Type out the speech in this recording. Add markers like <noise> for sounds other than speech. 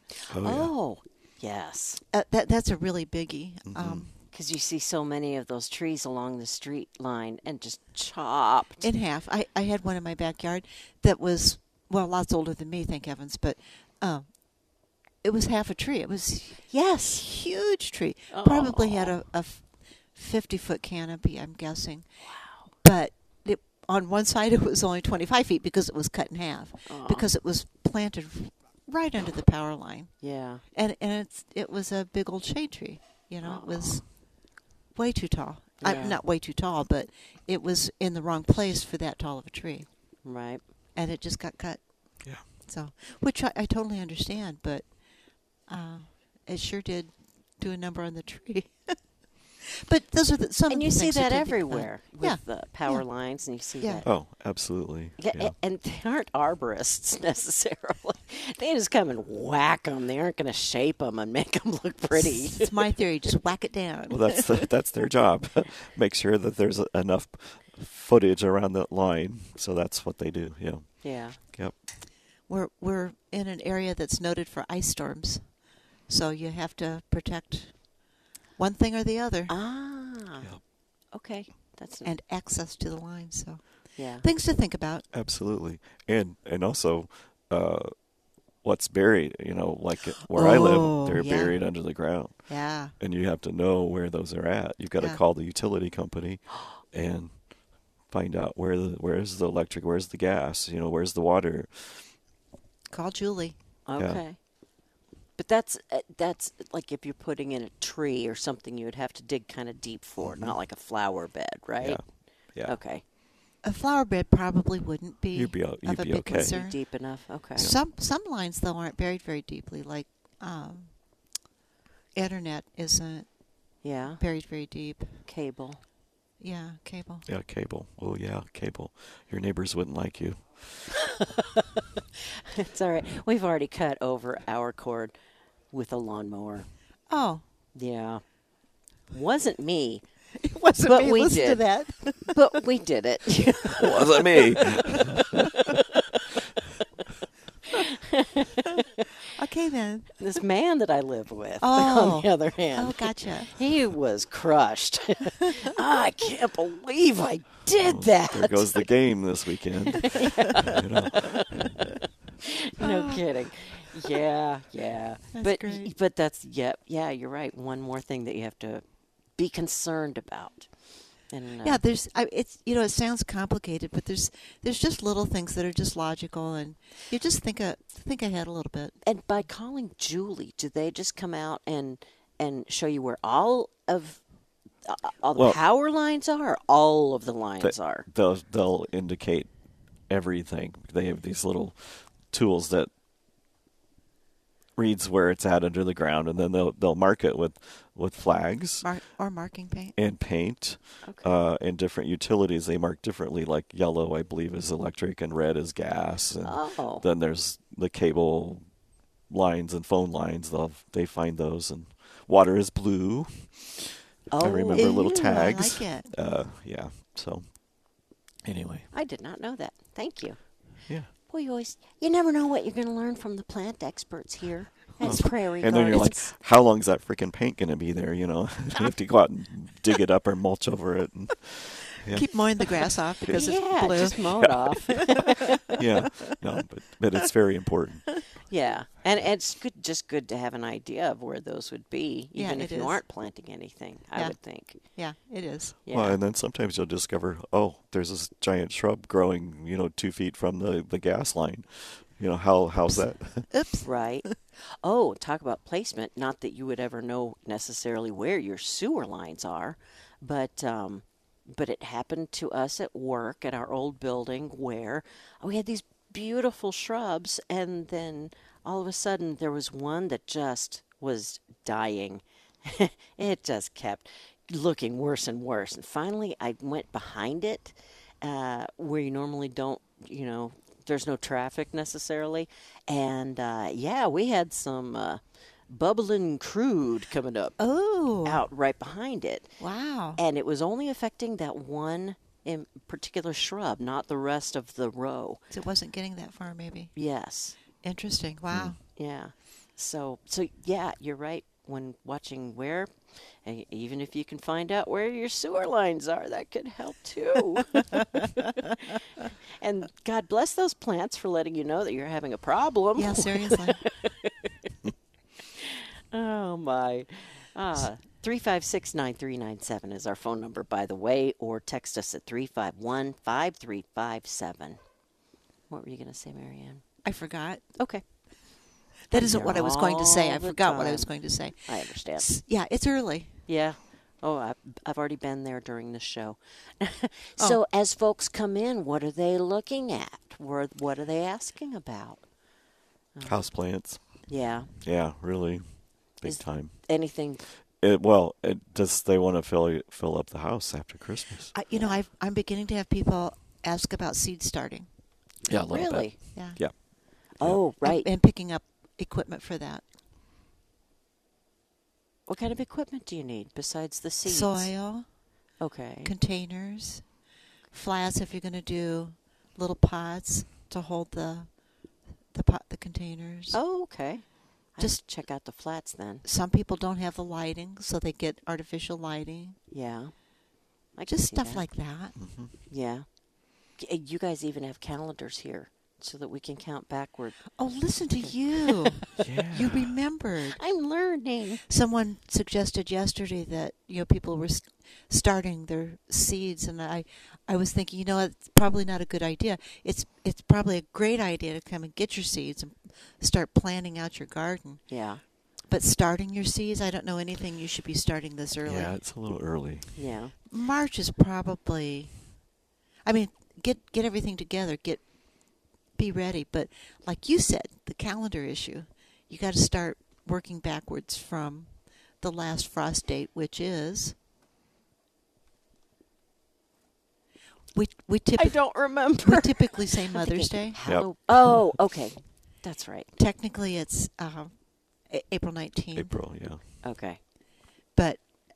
Oh, oh, yes. Uh, that that's a really biggie. Um, Because you see so many of those trees along the street line and just chopped. in half. I, I had one in my backyard that was well, lots older than me, thank heavens, but um, it was half a tree. It was yes. huge tree. Probably had a, a f- fifty foot canopy, I'm guessing. Wow. But it, on one side <laughs> it was only twenty five feet because it was cut in half because it was planted right under the power line, Yeah. and and it's it was a big old shade tree. You know, it was way too tall. Yeah. I, not way too tall, but it was in the wrong place for that tall of a tree Right. and it just got cut. Yeah. So, which I, I totally understand, but uh, it sure did do a number on the tree. <laughs> but those are the, some. And of you the see things that did get cut. everywhere with Yeah. the power Yeah. lines, and you see Yeah. that. Oh, absolutely. Yeah, a- and they aren't arborists <laughs> necessarily. They just come and whack them. They aren't going to shape them and make them look <laughs> pretty. It's my theory. Just whack it down. Well, that's the, that's their job. <laughs> Make sure that there's enough footage around that line. So that's what they do. Yeah. Yeah. Yep. we're we're in an area that's noted for ice storms, so you have to protect one thing or the other, Ah. Yep. Okay. That's and access to the line. So, yeah. things to think about. Absolutely. And and also, uh, what's buried? You know, like where I live, Oh, they're yeah. buried under the ground. Yeah. and you have to know where those are at. You've got to Yeah. call the utility <gasps> company and find out where the where's the electric, where's the gas, you know, where's the water. Call Julie. Okay. But that's uh, that's like if you're putting in a tree or something, you would have to dig kind of deep for, it, not like a flower bed, right? Yeah. Yeah. Okay. A flower bed probably wouldn't be, You'd be o- of you'd a be big okay. concern. Deep enough. Okay. Some some lines though aren't buried very deeply. Like um, Ethernet isn't yeah. buried very deep. Cable. <laughs> Yeah, cable. Yeah, cable. Oh yeah, cable. Your neighbors wouldn't <laughs> like you. It's all right. We've already cut over our cord with a lawnmower. Oh, Yeah. Wasn't me, <laughs> it wasn't But me. we Listen to Listen to did. that. but we did it. <laughs> Wasn't me. <laughs> okay then. this man that I live with, <laughs> Oh. on the other hand, Oh, gotcha. he was crushed. <laughs> I can't believe I did that. Oh, there goes the game this weekend. <laughs> you <laughs> know, no kidding. Yeah, yeah. Oh. <laughs> That's but great. but that's yep, yeah, you're right. One more thing that you have to be concerned about. And uh, Yeah, there's. I, it's you know it sounds complicated, but there's there's just little things that are just logical, and you just think a, think ahead a little bit. and by calling Julie, do they just come out and and show you where all of uh, all the Well- power lines are. All of the lines They- are. They'll they'll indicate everything. They have these little tools that reads where it's at under the ground, and then they'll they'll mark it with with flags Mar- or marking paint. and paint uh, and different utilities. They mark differently. Like yellow, I believe, is electric, and red is gas. And Oh. then there's the cable lines and phone lines. They'll they find those and. Water is blue. Oh, I remember little Ooh, I tags. like it. Uh, yeah. So, anyway, I did not know that. Thank you. yeah. Boy, you always you never know what you're going to learn from the plant experts here. That's prairie And then you're like, gardens. how long's that freaking paint going to be there? You know, <laughs> you have to go out and dig it up or mulch over it. And, yeah. Keep mowing the <laughs> grass off because yeah, it's blue. just mow it off. yeah, no, but but it's very important. <laughs> yeah, and it's good, just good to have an idea of where those would be, Yeah, even if it you is. aren't planting anything. I Yeah. would think. yeah, it is. Yeah. Well, and then sometimes you'll discover, oh, there's this giant shrub growing, you know, two feet from the the gas line. You know, how <laughs> how's that? <laughs> Oops. Right. Oh, talk about placement. Not that you would ever know necessarily where your sewer lines are, but um, but it happened to us at work at our old building where we had these beautiful shrubs, and then all of a sudden there was one that just was dying. <laughs> it just kept looking worse and worse, and finally I went behind it uh, where you normally don't, you know, there's no traffic necessarily. And uh, yeah, we had some uh, bubbling crude coming up Oh, out right behind it. wow. And it was only affecting that one in particular shrub, not the rest of the row. So it wasn't getting that far, maybe. Yes. Interesting. Wow. Yeah. So so yeah, you're right. When watching where, and even if you can find out where your sewer lines are, that could help <laughs> too. and God bless those plants for letting you know that you're having a Mm. problem. <laughs> Yeah, seriously. <laughs> Oh my. Uh, 356 9397 is our phone number, by the way, or text us at 351 5357. What were you going to say, Marianne? I forgot. Okay. That isn't there what I was going to say. all I the forgot what I was time. going to say. I understand. S- Yeah, it's early. Yeah. Oh, I, I've already been there during the show. <laughs> so, as folks come in, what are they looking at? What, what are they asking about? House plants. Yeah. Yeah, really, big Is- time. Anything? It, well, it, does they want to fill fill up the house after Christmas? I, you know, I've, I'm beginning to have people ask about seed starting. Yeah, a little bit. really? Yeah. Yeah. Oh, And- right. And, picking up equipment for that. what kind of equipment do you need besides the seeds? Soil, Okay. containers, flats if you're going to do little pots to hold the the pot the containers. Oh, okay. Just Just- check out the flats then. Some people don't have the lighting, so they get artificial lighting. Yeah. I can Just see stuff that. Mm-hmm. like that. yeah. Y- You guys even have calendars here so that we can count backward. Oh, listen to <laughs> you. You remembered. I'm learning. Someone suggested yesterday that you know people were s starting their seeds, and I, I was thinking, you know, it's probably not a good idea. It's it's probably a great idea to come and get your seeds and start planning out your garden. Yeah. But starting your seeds, I don't know anything you should be starting this early. Yeah, it's a little early. Yeah. March is probably. I mean, get get everything together. Get be ready. But like you said, the calendar issue. You got to start working backwards from the last frost date, which is. We we I typically don't remember. <laughs> we typically say Mother's Day. Yep. Oh, okay. That's right. Technically, it's uh, A- April nineteenth, April, yeah. Okay. but